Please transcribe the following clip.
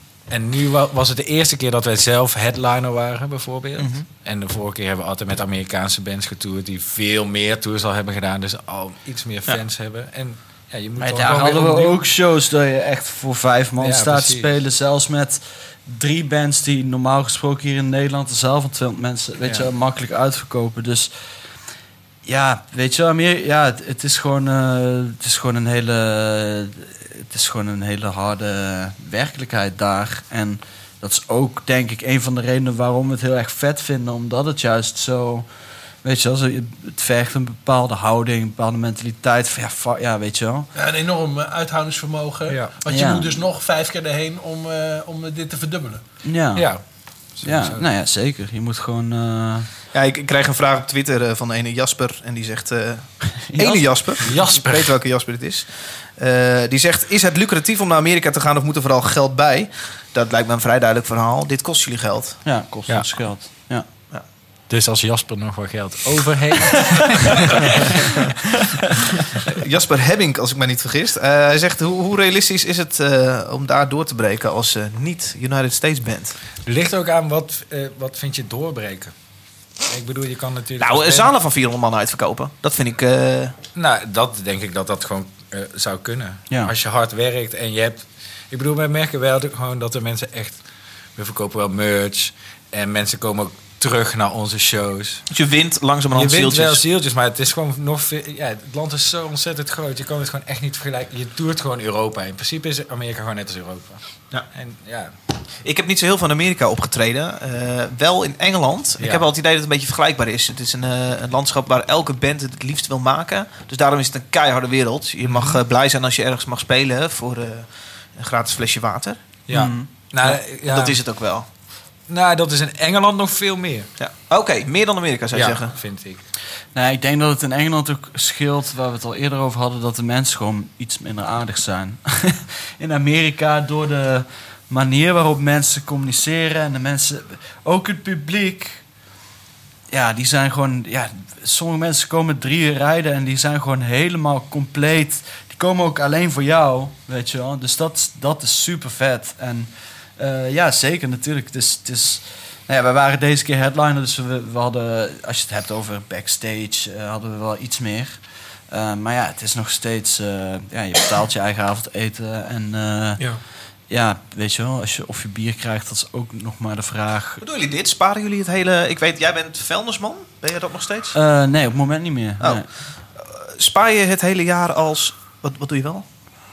en nu wa- was het de eerste keer dat wij zelf headliner waren, bijvoorbeeld. Mhm. En de vorige keer hebben we altijd met Amerikaanse bands getoerd... die veel meer tours al hebben gedaan, dus al iets meer fans hebben. En Ja, je moet Maar dan daar gewoon hadden weer we opnieuw- ook shows dat je echt voor vijf man Ja, staat te precies. spelen. Zelfs met drie bands die normaal gesproken hier in Nederland zelf van 200 mensen weet Ja. je, wel, makkelijk uitverkopen. Dus ja, weet je wel, meer, ja, het, het is gewoon, eh, het is gewoon een hele, het is gewoon een hele harde werkelijkheid daar. En dat is ook denk ik een van de redenen waarom we het heel erg vet vinden, omdat het juist zo Weet je wel, zo- het vergt een bepaalde houding, een bepaalde mentaliteit. Van, ja, fa- ja, weet je wel. Ja, een enorm eh, uithoudingsvermogen. Want je Ja. moet dus nog vijf keer erheen om, eh, om eh, dit te verdubbelen. Ja. Ah. Ja. Ja, nou ja, zeker. Je moet gewoon... eh, Ja, ik, ik krijg een vraag op Twitter eh, van de ene Jasper. En die zegt... eh ene Jasper. Jasper. Ik weet welke Jasper het is. Eh, die zegt, is het lucratief om naar Amerika te gaan of moet er vooral geld bij? Dat lijkt me een vrij duidelijk verhaal. Dit kost jullie geld. Ja, kost Ja. ons geld. Ja. Dus als Jasper nog wat geld over heeft... Jasper Hebbink, als ik mij niet vergis. Eh, hij zegt, hoe, hoe realistisch is het eh, om daar door te breken als eh, niet-United States band? ligt ook aan wat, eh, wat vind je doorbreken. Ik bedoel, je kan natuurlijk... Nou, eh, als zalen van 400 man uitverkopen. Dat vind ik... eh, Nou, dat denk ik dat dat gewoon eh, zou kunnen. Ja. Als je hard werkt en je hebt... Ik bedoel, wij merken wel dat- gewoon dat de mensen echt... We verkopen wel merch en mensen komen ook terug naar onze shows. je wint langzamerhand je wint wel zieltjes. zieltjes, maar het is gewoon nog veel... Ja, het land is zo ontzettend groot. Je kan het gewoon echt niet vergelijken. Je toert gewoon Europa. In principe is Amerika gewoon net als Europa. Ja. En ja, Ik heb niet zo heel veel in Amerika opgetreden. eh, wel in Engeland. Ik Ja. heb al het idee dat het een beetje vergelijkbaar is. Het is een, eh, een landschap waar elke band het het liefst wil maken. Dus daarom is het een keiharde wereld. Je Mhm. mag eh, blij zijn als je ergens mag spelen voor eh, een gratis flesje water. Ja. Mhm. Hmm. Nou, ja. Dat is het ook wel. nou, dat is in Engeland nog veel meer. Ja. Oké, meer dan Amerika zou je Ja, zeggen. vind ik. Nee, Nou, ik denk dat het in Engeland ook scheelt, waar we het al eerder over hadden, dat de mensen gewoon iets minder aardig zijn. in Amerika, door de manier waarop mensen communiceren en de mensen, ook het publiek, ja, die zijn gewoon, ja, sommige mensen komen drie uur rijden en die zijn gewoon helemaal compleet. Die komen ook alleen voor jou, weet je wel. Dus dat, dat is super vet. En eh, ja, zeker natuurlijk. Het is, het is, nou ja, we waren deze keer headliner, dus we, we hadden, als je het hebt over backstage, eh, hadden we wel iets meer. Eh, maar ja, het is nog steeds, eh, ja, je betaalt je eigen avondeten en eh, Ja. ja, weet je wel, als je, of je bier krijgt, dat is ook nog maar de vraag. Hoe doen jullie dit? Sparen jullie het hele... Ik weet, jij bent vuilnisman. Ben je dat nog steeds? Eh, nee, op het moment niet meer. Oh. nee. Eh. Spaar je het hele jaar als... Wat, wat doe je wel?